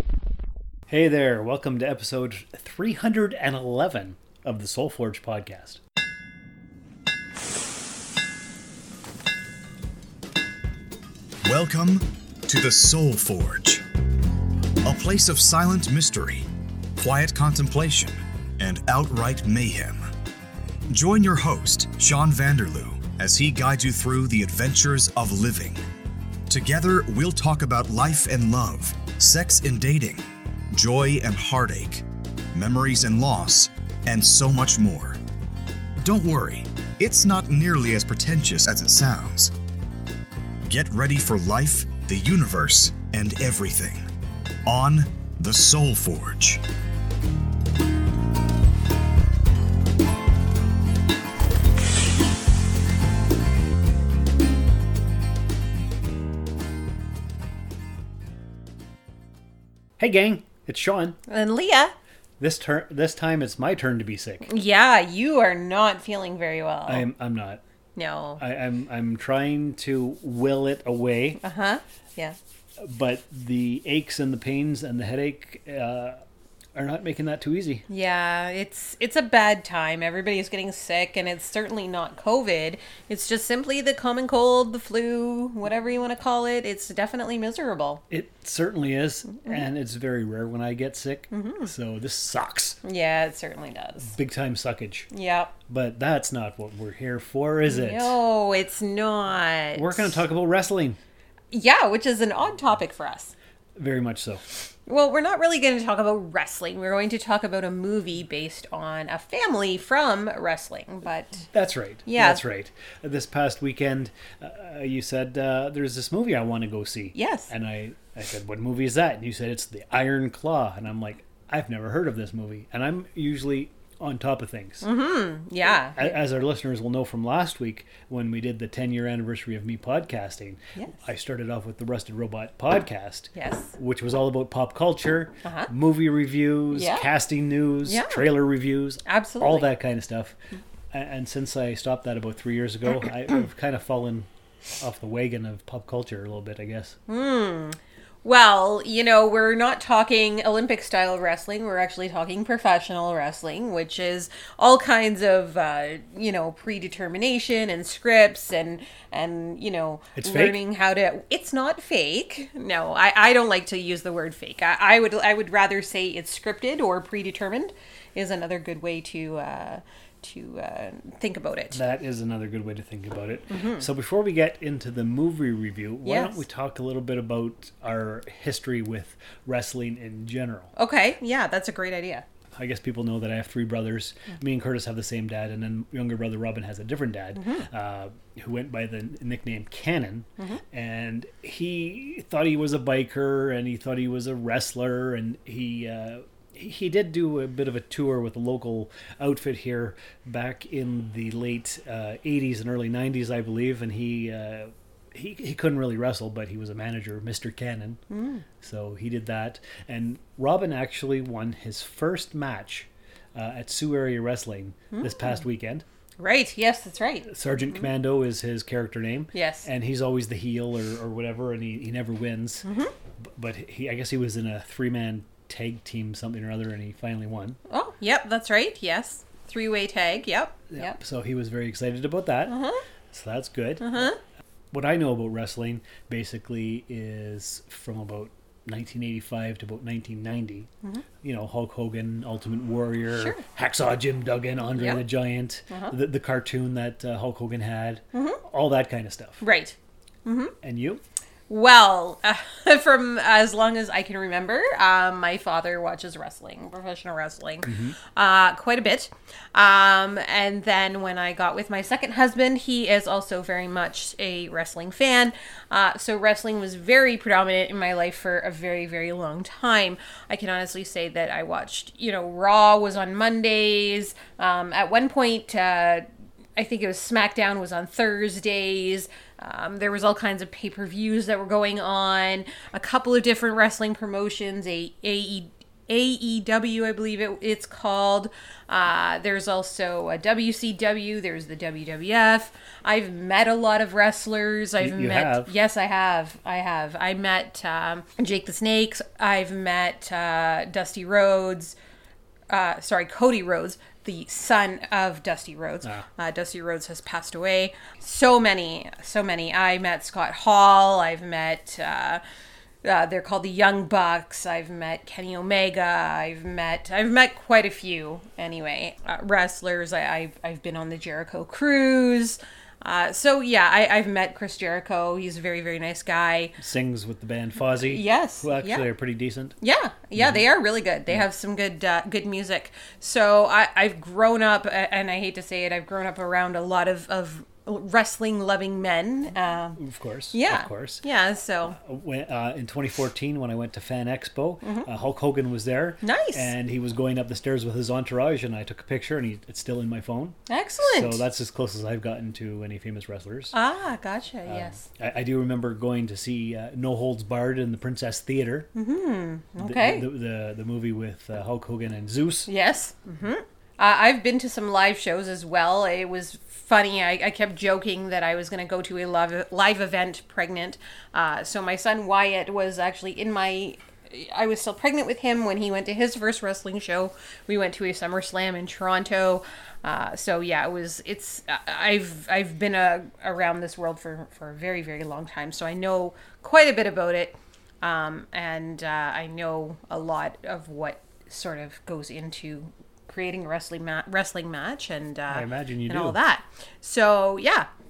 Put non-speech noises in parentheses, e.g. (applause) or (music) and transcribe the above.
Hey there, welcome to episode 311 of the Soul Forge podcast. Welcome to the Soul Forge, a place of silent mystery, quiet contemplation, and outright mayhem. Join your host, Sean Vanderloo, as he guides you through the adventures of living. Together, we'll talk about life and love, sex and dating, joy and heartache, memories and loss, and so much more. Don't worry, it's not nearly as pretentious as it sounds. Get ready for life, the universe, and everything on The Soul Forge. Hey gang, it's Sean. And Leah, This turn this time it's my turn to be sick. yeah, you are not feeling very well. I'm I'm not. no. I, I'm I'm trying to will it away, Uh huh. Yeah. but the aches and the pains and the headache uh, are not making that too easy. Yeah, it's it's a bad time. Everybody's getting sick and it's certainly not COVID. It's just simply the common cold, the flu, whatever you want to call it. It's definitely miserable. It certainly is, Mm-hmm. and it's very rare when I get sick. So this sucks. Yeah, it certainly does. Big time suckage. Yep. But that's not what we're here for, is it? No, it's not. We're going to talk about wrestling. Yeah, which is an odd topic for us. Very much so. Well, we're not really going to talk about wrestling. We're going to talk about a movie based on a family from wrestling, but That's right. Yeah. That's right. This past weekend, uh, you said, uh, there's this movie I want to go see. Yes. And I, I said, what movie is that? And you said, it's The Iron Claw. And I'm like, I've never heard of this movie. And I'm usually on top of things. yeah. A- As our listeners will know from last week, when we did the 10 year anniversary of me podcasting, Yes. I started off with the Rusted Robot podcast, Yes. which was all about pop culture, Uh-huh. movie reviews, Yeah. casting news, Yeah. trailer reviews, all Absolutely. that kind of stuff. A- And since I stopped that about three years ago, I- I've kind of fallen off the wagon of pop culture a little bit, I guess. Well, you know, we're not talking Olympic style wrestling. We're actually talking professional wrestling, which is all kinds of, uh, you know, predetermination and scripts and, and you know, It's fake? learning how to. It's not fake. No, I, I don't like to use the word fake. I, I would I would rather say it's scripted or predetermined is another good way to uh, to uh, think about it. That is another good way to think about it. So before we get into the movie review, why don't Yes. we talk a little bit about our history with wrestling in general? Okay, yeah, that's a great idea. I guess people know that I have three brothers. Me and Curtis have the same dad, and then younger brother Robin has a different dad, uh, who went by the nickname Cannon. And he thought he was a biker, and he thought he was a wrestler, and he. Uh, he- he did do a bit of a tour with a local outfit here back in the late uh, 80s and early 90s, I believe, and he uh, he, he couldn't really wrestle, but he was a manager, Mr. Cannon. So he did that. And Robin actually won his first match uh, at Sioux Area Wrestling this past weekend. Right? Yes, that's right. Sergeant Commando is his character name. Yes. And he's always the heel or, or whatever, and he, he never wins. B- But he, I guess he was in a three man tag team, something or other, and he finally won. Oh, yep, that's right. Yes. Three way tag. Yep. Yep. So he was very excited about that. Uh-huh. So that's good. What I know about wrestling basically is from about 1985 to about 1990. You know, Hulk Hogan, Ultimate Warrior, Mm-hmm. Sure. Uh-huh. Hacksaw Jim Duggan, Andre Yeah. the Giant, the, the cartoon that uh, Hulk Hogan had, Mm-hmm. all that kind of stuff. Right. And you? Well, uh, (laughs) from as long as I can remember, um, my father watches wrestling, professional wrestling, uh, quite a bit. Um, and then when I got with my second husband, he is also very much a wrestling fan. Uh, so wrestling was very predominant in my life for a very, very long time. I can honestly say that I watched, you know, Raw was on Mondays. Um, at one point, uh, I think it was SmackDown was on Thursdays. Um, there was all kinds of pay per views that were going on. A couple of different wrestling promotions, a AE AEW, I believe it, it's called. Uh, there's also a WCW. There's the WWF. I've met a lot of wrestlers. I've you met have? yes, I have. I have. I met um, Jake the Snakes. I've met uh, Dusty Rhodes uh, sorry, Cody Rhodes, the son of Dusty Rhodes. Uh, Dusty Rhodes has passed away. So many, so many. I met Scott Hall. I've met. Uh, uh, they're called the Young Bucks. I've met Kenny Omega. I've met I've met quite a few anyway uh, wrestlers. I, I've I've been on the Jericho cruise. Uh, so yeah, I, I've met Chris Jericho. He's a very very nice guy. Sings with the band Fozzy. Yes, Who actually yeah. are pretty decent. Yeah, yeah, they are really good. They have some good uh, good music. So I, I've grown up, a- and I hate to say it, I've grown up around a lot of of wrestling loving men. Uh, Of course. yeah, Of course. Yeah, so when, uh, in 2014 when I went to Fan Expo. Uh, Hulk Hogan was there. Mm-hmm. Nice. And he was going up the stairs with his entourage, and I took a picture, and he, it's still in my phone. excellent. So that's as close as I've gotten to any famous wrestlers. ah, gotcha. Um, yes. I, I do remember going to see uh, No Holds Barred in the Princess Theater. Mm-hmm. Okay. The, the, the, the movie with uh, Hulk Hogan and Zeus. Yes. hmm Uh, I've been to some live shows as well. It was funny. I, I kept joking that I was going to go to a live, live event pregnant. Uh, so my son Wyatt was actually in my. I was still pregnant with him when he went to his first wrestling show. We went to a SummerSlam in Toronto. Uh, so yeah, it was. It's. I- I've I've been uh, around this world for for a very very long time, so I know quite a bit about it um, and uh, I know a lot of what sort of goes into creating a wrestling ma- wrestling match and uh, I imagine you and do. all that. So yeah,